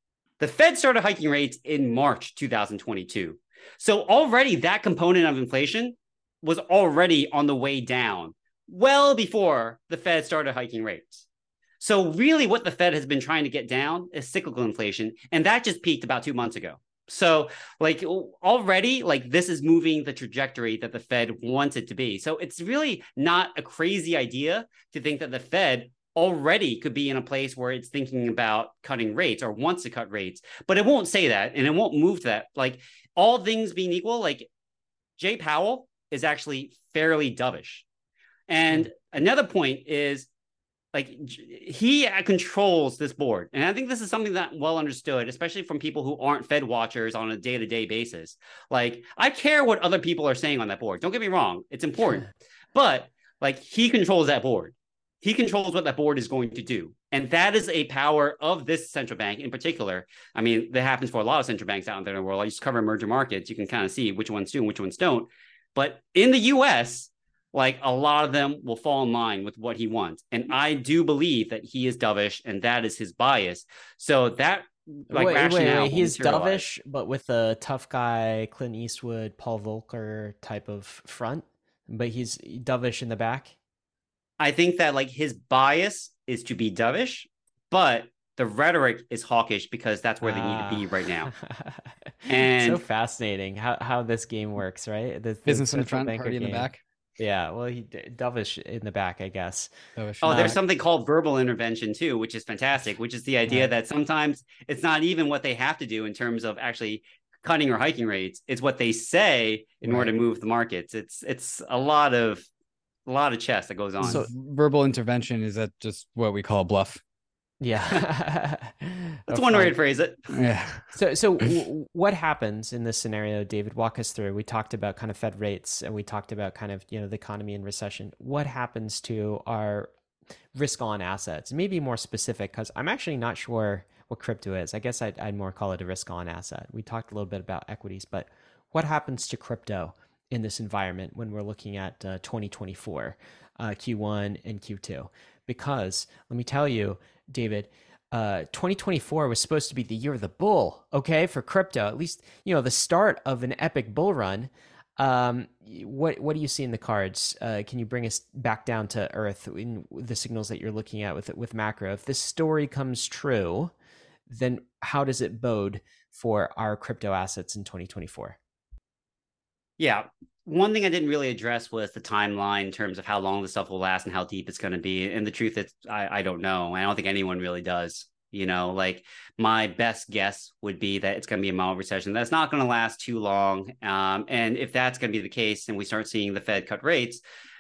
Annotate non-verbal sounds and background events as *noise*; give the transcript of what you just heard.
The Fed started hiking rates in March 2022. So already that component of inflation was already on the way down well before the Fed started hiking rates. So really what the Fed has been trying to get down is cyclical inflation and that just peaked about 2 months ago. So like already like this is moving the trajectory that the Fed wants it to be. So it's really not a crazy idea to think that the Fed already could be in a place where it's thinking about cutting rates or wants to cut rates, but it won't say that and it won't move to that. Like all things being equal, like Jay Powell is actually fairly dovish. And another point is like he controls this board. And i think this is something that well understood especially from people who aren't fed watchers on a day-to-day basis. Like i care what other people are saying on that board. Don't get me wrong. It's important. *laughs* But like he controls that board. He controls what that board is going to do. And that is a power of this central bank in particular. I mean that happens for a lot of central banks out there in the world. I just cover emerging markets. You can kind of see which ones do and which ones don't but in the us like a lot of them will fall in line with what he wants. And I do believe that he is dovish and that is his bias. So that like wait, rationale. Wait, wait. He's dovish, but with a tough guy, Clint Eastwood, Paul Volcker type of front, but he's dovish in the back. I think that like his bias is to be dovish, but the rhetoric is hawkish because that's where they need to be right now. *laughs* and so fascinating how, how this game works, right? The, the business in the front, party game. in the back. Yeah, well, he dovish in the back, I guess. Dovish oh, there's something called verbal intervention too, which is fantastic. Which is the idea yeah. that sometimes it's not even what they have to do in terms of actually cutting or hiking rates; it's what they say in right. order to move the markets. It's it's a lot of a lot of chess that goes on. So, verbal intervention is that just what we call bluff? Yeah. *laughs* *laughs* That's one way to phrase it. Yeah. *laughs* So, so w- what happens in this scenario, David? Walk us through. We talked about kind of Fed rates and we talked about kind of, you know, the economy and recession. What happens to our risk on assets? Maybe more specific, because I'm actually not sure what crypto is. I guess I'd, I'd more call it a risk on asset. We talked a little bit about equities, but what happens to crypto in this environment when we're looking at uh, 2024, uh, Q1 and Q2? Because let me tell you, David, uh, 2024 was supposed to be the year of the bull, okay, for crypto. At least you know the start of an epic bull run. Um, what what do you see in the cards? Uh, can you bring us back down to earth in the signals that you're looking at with with macro? If this story comes true, then how does it bode for our crypto assets in 2024? Yeah, one thing I didn't really address was the timeline in terms of how long the stuff will last and how deep it's going to be. And the truth is, I, I don't know. I don't think anyone really does. You know, like my best guess would be that it's going to be a mild recession that's not going to last too long. Um, and if that's going to be the case, and we start seeing the Fed cut rates,